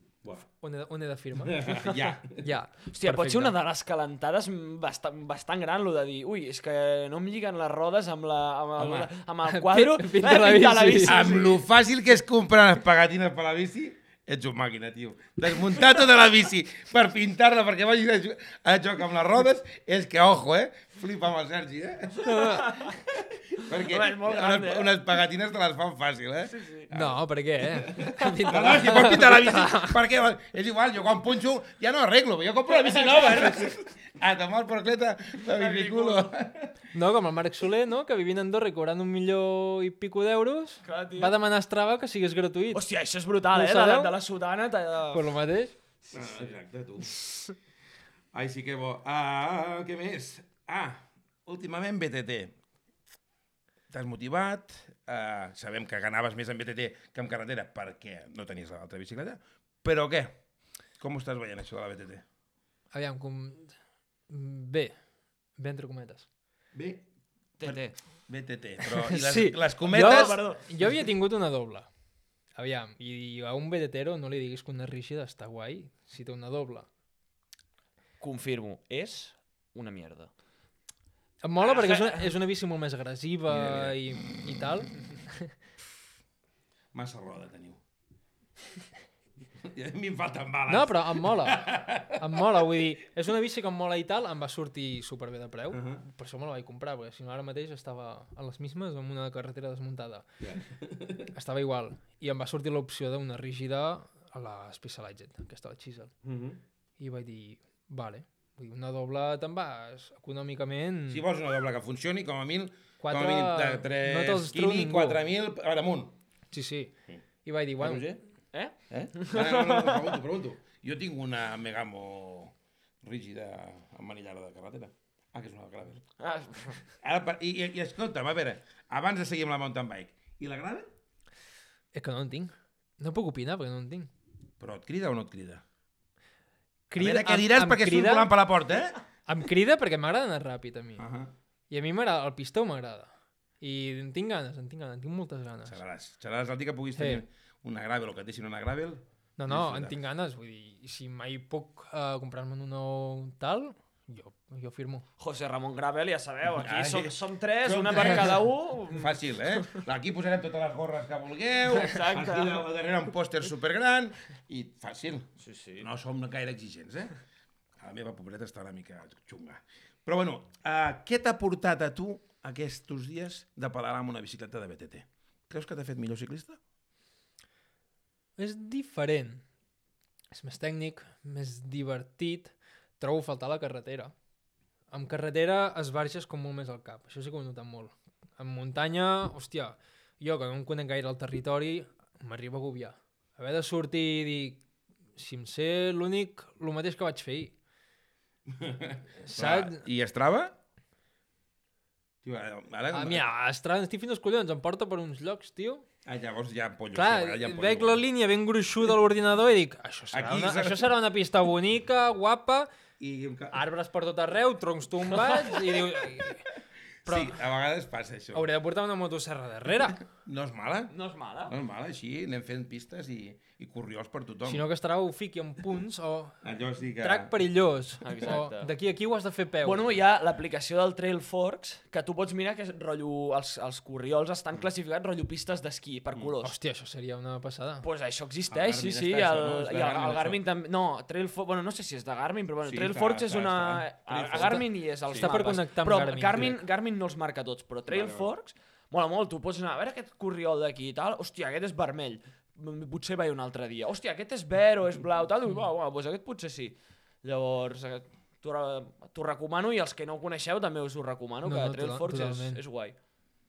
Buah. on he de, on he de firmar? ja. ja. Hòstia, pot ser perfecte. una de les calentades bastant, bastant gran, lo de dir, ui, és que no em lliguen les rodes amb, la, amb, el, amb el quadro. Pinta la Eh, pintar bici. Amb lo fàcil que és comprar les pegatines per la bici, ets un màquina, tio. Desmuntar tota la bici per pintar-la perquè vagi a, joc amb les rodes, és que, ojo, eh? Flipa amb el Sergi, eh? perquè Home, és molt gran, unes, eh? unes pegatines te les fan fàcil, eh? Sí, sí. No, per què, eh? No, no, si pots pintar la bici, per què? És igual, jo quan punxo ja no arreglo, jo compro la bici nova, eh? A tomar por cleta, la biciculo. No, com el Marc Soler, no? que vivint a Andorra i cobrant un milió i pico d'euros, va demanar a Strava que sigués gratuït. Hòstia, això és brutal, No eh? De, la- de la sotana... De... Per lo mateix. Ah, exacte, tu. Ai, sí que bo. Ah, què més? Ah, últimament BTT. T'has motivat, uh, sabem que anaves més en BTT que en carretera perquè no tenies l'altra bicicleta, però què? Com ho estàs veient, això de la BTT? Aviam, com... Bé, bé entre cometes. Bé, TT. BTT, però i les, Sí, les cometes... Jo, jo havia tingut una doble. Aviam, i a un vedetero no li diguis que una rígida està guai si té una doble. Confirmo, és una mierda. Em mola perquè és una, és una bici molt més agressiva Mira, i, i tal. Massa roda teniu. I a mi em falten bales. No, però em mola. Em mola, vull dir, és una bici que em mola i tal, em va sortir superbé de preu. Uh -huh. Per això me la vaig comprar, perquè si no ara mateix estava a les mismes amb una carretera desmuntada. Ja. Estava igual. I em va sortir l'opció d'una rígida a la Specialized, aquesta la Chisel. Uh -huh. I vaig dir, vale, vull dir, una doble te'n vas econòmicament... Si vols una doble que funcioni, com a mil, Quatre- com a mínim de no 3 te'ls treu quini, ningú. 4.000 per amunt. Sí, sí. I vaig dir, bueno, Roger? Eh? Eh? No, no, no, no, pregunto, pregunto. Jo tinc una Megamo rígida amb manillara de carretera. Ah, que és una gravel. Ah, Ara, per- i, i, I escolta'm, a veure, abans de seguir amb la mountain bike, i la gravel? és que no en tinc. No puc opinar perquè no en tinc. Però et crida o no et crida? Crida, a veure què diràs perquè crida, surt volant per la porta, eh? Em crida perquè m'agrada anar ràpid a mi. Uh -huh. I a mi m'agrada, el pistó m'agrada. I en tinc ganes, en tinc ganes, en tinc moltes ganes. Xerraràs. Xerraràs el dia que puguis Sí. tenir una gravel o que et deixin una gravel. No, no, en tinc ganes, vull dir, si mai puc uh, comprar-me'n un nou tal, jo, jo firmo. José Ramon Gravel, ja sabeu, aquí Ai, som, som tres, som una tres. per cada un. Fàcil, eh? Aquí posarem totes les gorres que vulgueu, Exacte. aquí darrere un pòster supergran, i fàcil. Sí, sí. No som gaire exigents, eh? A la meva pobreta està una mica xunga. Però bueno, uh, què t'ha portat a tu aquests dies de pedalar amb una bicicleta de BTT? Creus que t'ha fet millor ciclista? És diferent. És més tècnic, més divertit. Trobo a faltar la carretera. Amb carretera esbarges com molt més al cap. Això sí que ho he notat molt. En muntanya, hòstia, jo que no em conec gaire el territori, m'arriba a agobiar. Haver de sortir i dir, si em sé l'únic, el mateix que vaig fer ahir. Saps? I Strava? Tio, ara... ara Ah, mira, Estrada, estic fent els collons, em porta per uns llocs, tio. Ah, llavors ja em pollo. Clar, sí, ja em veig pollo. la línia ben gruixuda a l'ordinador i dic, això serà, Aquí una, això serà una pista bonica, guapa, I... arbres per tot arreu, troncs tombats, i diu, Però- Sí, a vegades passa això. hauré de portar una motosserra darrere. No és mala. No és mala. No és mala, així anem fent pistes i, i corriols per tothom. Si no que estarà fiqui en punts o Allò sí que... trac perillós. Exacte. O d'aquí a aquí ho has de fer peu. Bueno, hi ha l'aplicació del Trail Forks, que tu pots mirar que és rotllo, els, els corriols estan classificats rotllo pistes d'esquí per colors. Hòstia, això seria una passada. Pues això existeix, sí, sí, està el, això, no? I el, Garmin, el Garmin també... No, Trail Forks, bueno, no sé si és de Garmin, però bueno, Sí, Trail Forks és una... està. A. Garmin hi és als Està per connectar amb però Garmin, Garmin, Garmin no els marca tots, però Trail Vale, vale. Forks mola molt, tu pots anar a veure aquest corriol d'aquí i tal, hòstia, aquest és vermell, potser vaig un altre dia, hòstia, aquest és verd o és blau, tal, dius, uau, uau, doncs aquest potser sí. Llavors, eh, t'ho re- t'ho recomano i els que no ho coneixeu també us ho recomano, No, que no, Trail total- Forks és, totalment. és guai.